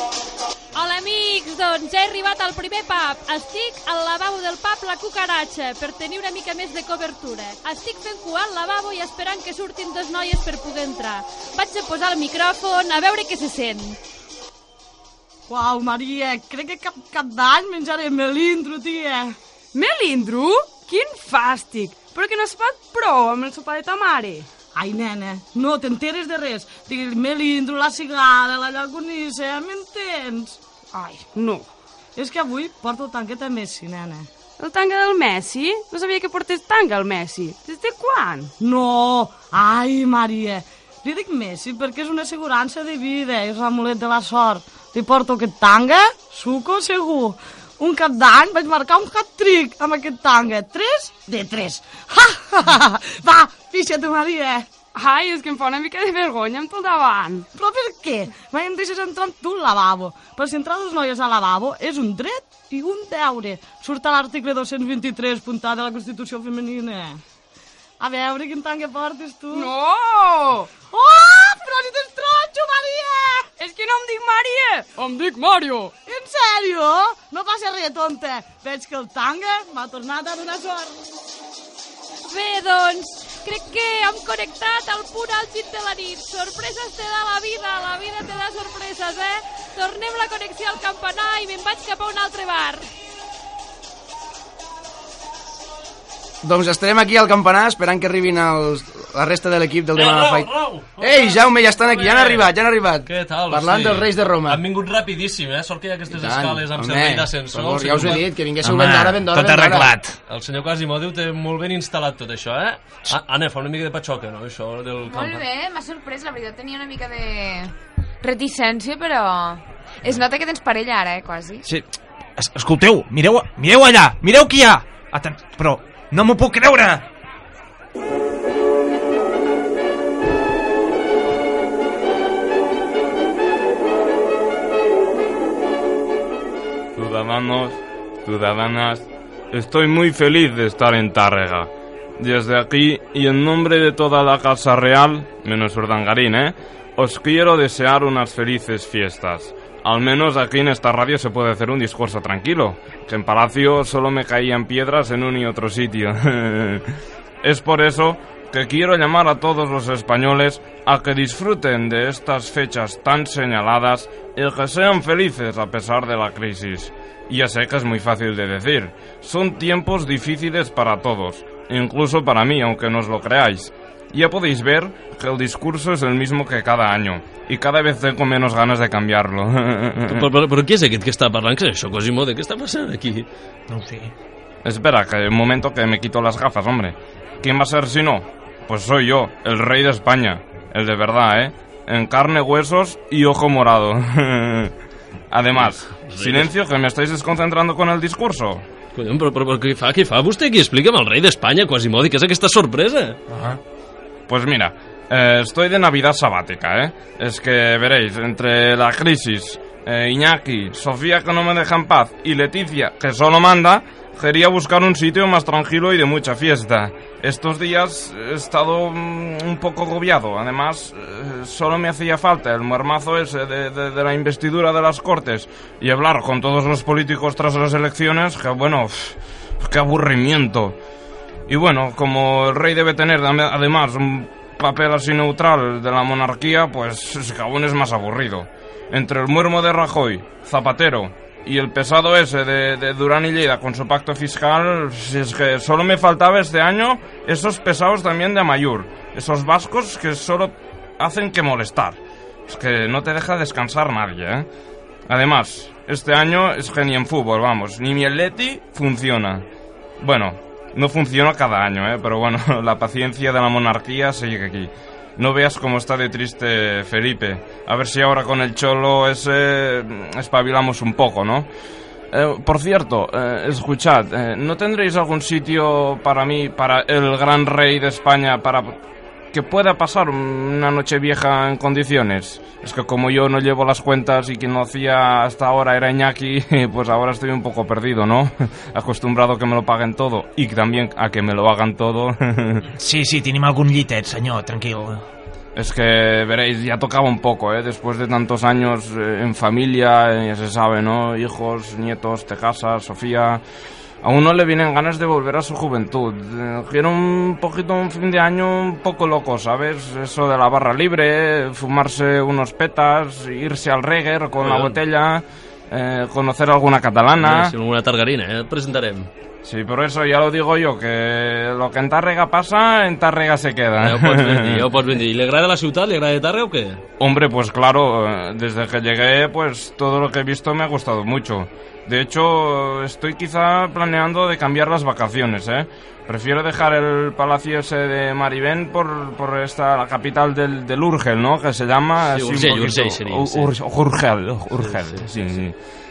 Hola, amics! Doncs he arribat al primer pub. Estic al lavabo del pub La Cucaratxa per tenir una mica més de cobertura. Estic fent cua al lavabo i esperant que surtin dos noies per poder entrar. Vaig a posar el micròfon a veure què se sent. Uau, Maria, crec que cap, cap d'any menjaré melindro, tia. Melindro? Quin fàstic! Però que no es pot prou amb el sopar de ta mare. Ai, nena, no t'enteres de res. Dic, melindro, la cigala, la llagonissa, m'entens? Ai, no. És que avui porto el tanquet a Messi, nena. El tanga del Messi? No sabia que portés tanga al Messi. Des de quan? No, ai, Maria. Li dic Messi perquè és una assegurança de vida, és l'amulet de la sort. Li porto aquest tanga, suco segur. Un cap d'any vaig marcar un hat-trick amb aquest tanga. Tres de tres. Ha, ha, ha. Va, fixa-te, Maria. Ai, és que em fa una mica de vergonya amb tot davant. Però per què? Mai em deixes entrar amb tu al lavabo. Per si entrar dos noies al lavabo és un dret i un deure. Surt a l'article 223, puntat de la Constitució Femenina. A veure quin tanga portes tu. No! Oh, però si t'estrany! Pencho, Maria! És que no em dic Maria, em dic Mario. En sèrio? No passa res, tonta. Veig que el tanga m'ha tornat a donar sort. Bé, doncs, crec que hem connectat al punt àlgid de la nit. Sorpreses te da la vida, la vida te da sorpreses, eh? Tornem la connexió al campanar i me'n vaig cap a un altre bar. Doncs estarem aquí al campanar esperant que arribin els, la resta de l'equip del Demà Fight. Ei, Jaume, ja estan aquí, ja han arribat, ja han arribat. Què tal? Parlant hosti? dels Reis de Roma. Han vingut rapidíssim, eh? Sort que hi ha aquestes escales amb home, servei d'ascensor. favor, ja us he dit, que vinguéssiu ben d'hora, ben d'hora, tot arreglat. El senyor Quasimodo té molt ben instal·lat tot això, eh? Ah, Anna, fa una mica de patxoca, no? Això del Molt campanar. bé, m'ha sorprès, la veritat tenia una mica de reticència, però... Es nota que tens parella ara, eh, quasi. Sí. Es escolteu, mireu, mireu allà, mireu qui hi ha. Aten però no m'ho puc creure. Ciudadanos, ciudadanas, estoy muy feliz de estar en Tárrega. Desde aquí, y en nombre de toda la Casa Real, menos Urdangarín, ¿eh? Os quiero desear unas felices fiestas. Al menos aquí en esta radio se puede hacer un discurso tranquilo, que en Palacio solo me caían piedras en un y otro sitio. es por eso que quiero llamar a todos los españoles a que disfruten de estas fechas tan señaladas y que sean felices a pesar de la crisis. Ya sé que es muy fácil de decir, son tiempos difíciles para todos, incluso para mí, aunque no os lo creáis. Ya podéis ver que el discurso es el mismo que cada año, y cada vez tengo menos ganas de cambiarlo. Però, però, però qui és aquest que està parlant? Què és això, Quasimodo? Què està passant aquí? No ho sé. Espera, que un momento que me quito las gafas, hombre. ¿Quién va a ser si no? Pues soy yo, el rey de España. El de verdad, ¿eh? En carne, huesos y ojo morado. Además, silencio, que me estáis desconcentrando con el discurso. Collons, però, però, però què fa? Què fa vostè aquí? Explica'm el rei d'Espanya, Quasimodo, què és aquesta sorpresa? Pues mira, eh, estoy de Navidad sabática, ¿eh? Es que veréis, entre la crisis, eh, Iñaki, Sofía que no me deja en paz y Leticia que solo manda, quería buscar un sitio más tranquilo y de mucha fiesta. Estos días he estado mm, un poco agobiado, además eh, solo me hacía falta el muermazo ese de, de- la investidura de las Cortes y hablar con todos los políticos tras las elecciones, que bueno, qué aburrimiento. Y bueno, como el rey debe tener además un papel así neutral de la monarquía, pues ese cabrón es más aburrido. Entre el muermo de Rajoy, Zapatero y el pesado ese de, de Durán y Lleida con su pacto fiscal, si es que solo me faltaba este año esos pesados también de Amayur, esos vascos que solo hacen que molestar. Es que no te deja descansar nadie, ¿eh? Además, este año es que ni en fútbol, vamos, ni mi funciona. Bueno, no funciona cada año, ¿eh? Pero bueno, la paciencia de la monarquía sigue aquí. No veas cómo está de triste Felipe. A ver si ahora con el cholo ese mm, espabilamos un poco, ¿no? Eh, por cierto, eh, escuchad, eh, ¿no tendréis algún sitio para mí, para el gran rey de España, para que pueda pasar una noche vieja en condiciones? Es que como yo no llevo las cuentas y quien lo hacía hasta ahora era Iñaki, pues ahora estoy un poco perdido, ¿no? Acostumbrado a que me lo paguen todo y también a que me lo hagan todo. Sí, sí, tenim algun llitet, senyor, tranquil. Es que veréis, ya tocaba un poco, ¿eh? Después de tantos años eh, en familia, eh, ya se sabe, ¿no? Hijos, nietos, te casas, Sofía. A uno le vienen ganas de volver a su juventud. Eh, Quiero un poquito un fin de año un poco loco, ¿sabes? Eso de la barra libre, fumarse unos petas, irse al reggae con la botella, eh, conocer alguna catalana. Si alguna targarina, eh? Presentarem. Sí, por eso ya lo digo yo, que lo que en Tárrega pasa, en Tárrega se queda. Dir, ja ho pots ben dir. I li agrada la ciutat? Li agrada Tàrrega o què? Hombre, pues claro, eh, desde que llegué, pues todo lo que he visto me ha gustado mucho. De hecho, estoy quizá planeando de cambiar las vacaciones, ¿eh? Prefiero dejar el palacio ese de Maribén por, por esta, la capital del, del Urgel, ¿no? Que se llama... Sí, Urgel, Urgel, Sí, sí, sí, sí.